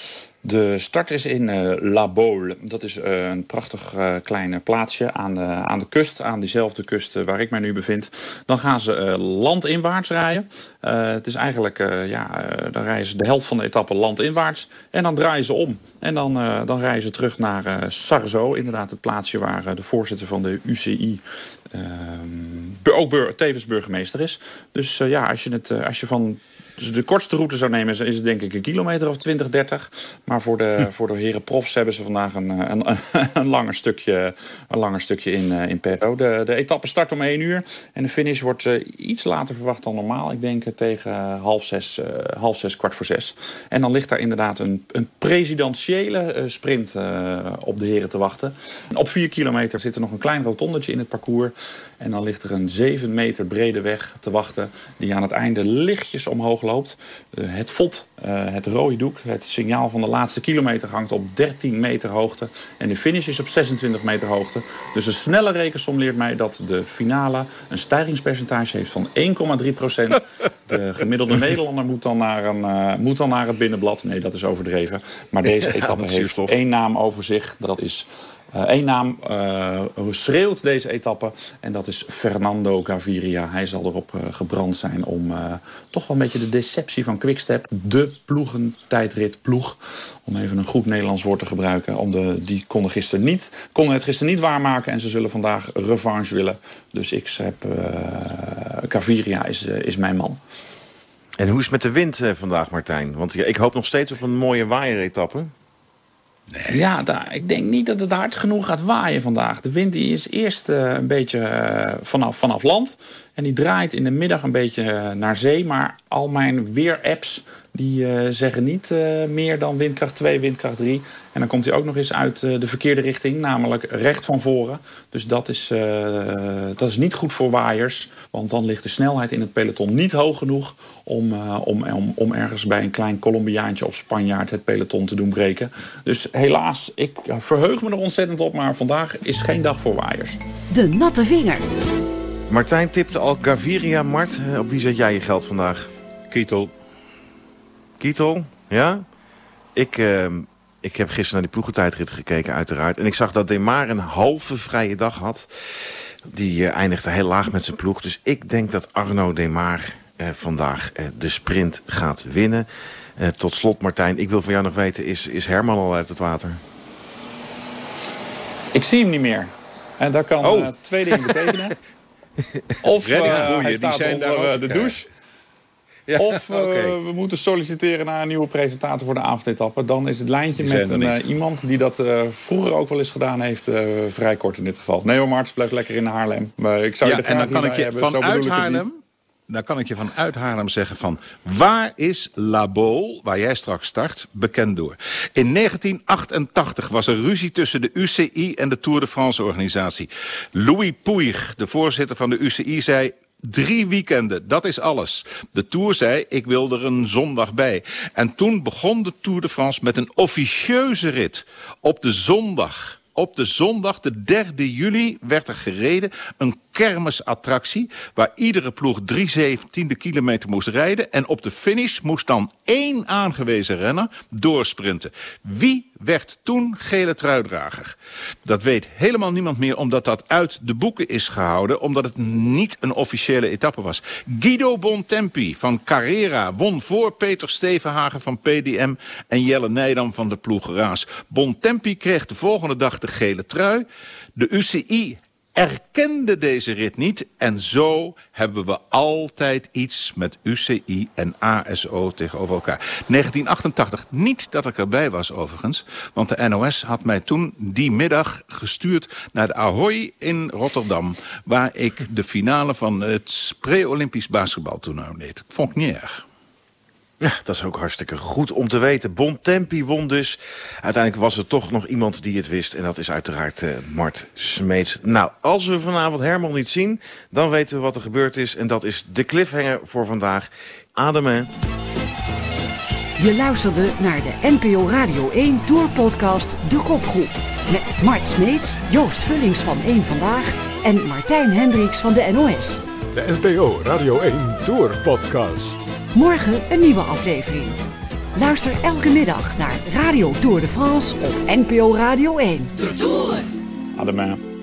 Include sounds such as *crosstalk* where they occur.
De start is in uh, La Baule. Dat is uh, een prachtig uh, klein plaatsje aan de, aan de kust. Aan diezelfde kust waar ik mij nu bevind. Dan gaan ze landinwaarts rijden. het is eigenlijk, ja, dan rijden ze de helft van de etappe landinwaarts. En dan draaien ze om. En dan, dan rijden ze terug naar Sarzo. Inderdaad het plaatsje waar de voorzitter van de UCI ehm, ook tevens burgemeester is. Dus ja, als je, het, als je van dus de kortste route zou nemen is denk ik een kilometer of 20, 30. Maar voor de, hm. voor de heren profs hebben ze vandaag een, eh, een, *laughs* een, langer, stukje, een langer stukje in, uh, in petto. De, de etappe start om 1 uur. En de finish wordt uh, iets later verwacht dan normaal. Ik denk tegen half zes, half zes, kwart voor zes. En dan ligt daar inderdaad een, een presidentiële sprint op de heren te wachten. En op 4 kilometer zit er nog een klein rotondetje in het parcours. En dan ligt er een 7 meter brede weg te wachten... die aan het einde lichtjes omhoog loopt. Uh, het vod, uh, het rode doek, het signaal van de laatste kilometer... hangt op 13 meter hoogte. En de finish is op 26 meter hoogte. Dus een snelle rekensom leert mij dat de finale... een stijgingspercentage heeft van 1,3 procent. De gemiddelde Nederlander moet dan, naar een, uh, moet dan naar het binnenblad. Nee, dat is overdreven. Maar deze *laughs* etappe heeft één naam over zich. Dat is Eén uh, naam uh, schreeuwt deze etappe en dat is Fernando Gaviria. Hij zal erop uh, gebrand zijn om toch wel een beetje de deceptie van Quickstep... de ploegentijdritploeg, om even een goed Nederlands woord te gebruiken... Om de, die konden, gisteren niet, konden het gisteren niet waarmaken en ze zullen vandaag revanche willen. Dus ik heb Gaviria is, is mijn man. En hoe is het met de wind vandaag, Martijn? Want ik hoop nog steeds op een mooie waaieretappe. Ja, daar, ik denk niet dat het hard genoeg gaat waaien vandaag. De wind die is eerst uh, een beetje uh, vanaf, vanaf land. En die draait in de middag een beetje uh, naar zee. Maar al mijn weerapps Die uh, zeggen niet uh, meer dan windkracht 2, windkracht 3. En dan komt hij ook nog eens uit uh, de verkeerde richting, namelijk recht van voren. Dus dat is, dat is niet goed voor waaiers. Want dan ligt de snelheid in het peloton niet hoog genoeg... om, om, om, om ergens bij een klein Colombiaantje of Spanjaard het peloton te doen breken. Dus helaas, ik verheug me er ontzettend op... maar vandaag is geen dag voor waaiers. De natte vinger. Martijn tipte al Gaviria. Mart, op wie zet jij je geld vandaag? Kietel. Kietel, ja? Ik, uh, ik heb gisteren naar die ploegentijdrit gekeken uiteraard. En ik zag dat Demar een halve vrije dag had. Die uh, eindigde heel laag met zijn ploeg. Dus ik denk dat Arno Demar uh, vandaag uh, de sprint gaat winnen. tot slot Martijn, ik wil van jou nog weten, is, is Herman al uit het water? Ik zie hem niet meer. En dat kan oh. twee dingen betekenen. *laughs* of hij staat die onder de douche. Ja, of uh, we moeten solliciteren naar een nieuwe presentator voor de avondetappe. Dan is het lijntje met een, uh, iemand die dat uh, vroeger ook wel eens gedaan heeft. vrij kort in dit geval. Nee hoor, Marts, blijf lekker in Haarlem. Maar ik zou ja, je en dan kan ik je hebben. vanuit Haarlem... Dan kan ik je vanuit Haarlem zeggen van... waar is La Baule, waar jij straks start, bekend door? In 1988 was er ruzie tussen de UCI en de Tour de France organisatie. Louis Puig, de voorzitter van de UCI, zei... Drie weekenden, dat is alles. De Tour zei, ik wil er een zondag bij. En toen begon de Tour de France met een officieuze rit. Op de zondag op de zondag, de 3 juli, werd er gereden. Een kermisattractie waar iedere ploeg drie zeventiende kilometer moest rijden. En op de finish moest dan één aangewezen renner doorsprinten. Wie werd toen gele truidrager? Dat weet helemaal niemand meer omdat dat uit de boeken is gehouden. Omdat het niet een officiële etappe was. Guido Bontempi van Carrera won voor Peter Stevenhagen van PDM... en Jelle Nijdam van de ploeg Raas. Bontempi kreeg de volgende dag de gele trui. De UCI erkende deze rit niet. En zo hebben we altijd iets met UCI en ASO tegenover elkaar. 1988, niet dat ik erbij was overigens. Want de NOS had mij toen die middag gestuurd naar de Ahoy in Rotterdam. Waar ik de finale van het pre-Olympisch basketbaltoernooi deed. Vond ik niet erg. Ja, dat is ook hartstikke goed om te weten. Bontempi won dus. Uiteindelijk was er toch nog iemand die het wist. En dat is uiteraard uh, Mart Smeets. Nou, als we vanavond Herman niet zien... dan weten we wat er gebeurd is. En dat is de cliffhanger voor vandaag. Ademen. Je luisterde naar de NPO Radio 1 Tourpodcast De Kopgroep. Met Mart Smeets, Joost Vullings van 1 Vandaag... en Martijn Hendricks van de NOS. De NPO Radio 1 Tourpodcast. Morgen een nieuwe aflevering. Luister elke middag naar Radio Tour de France op NPO Radio 1. De Tour! Adema.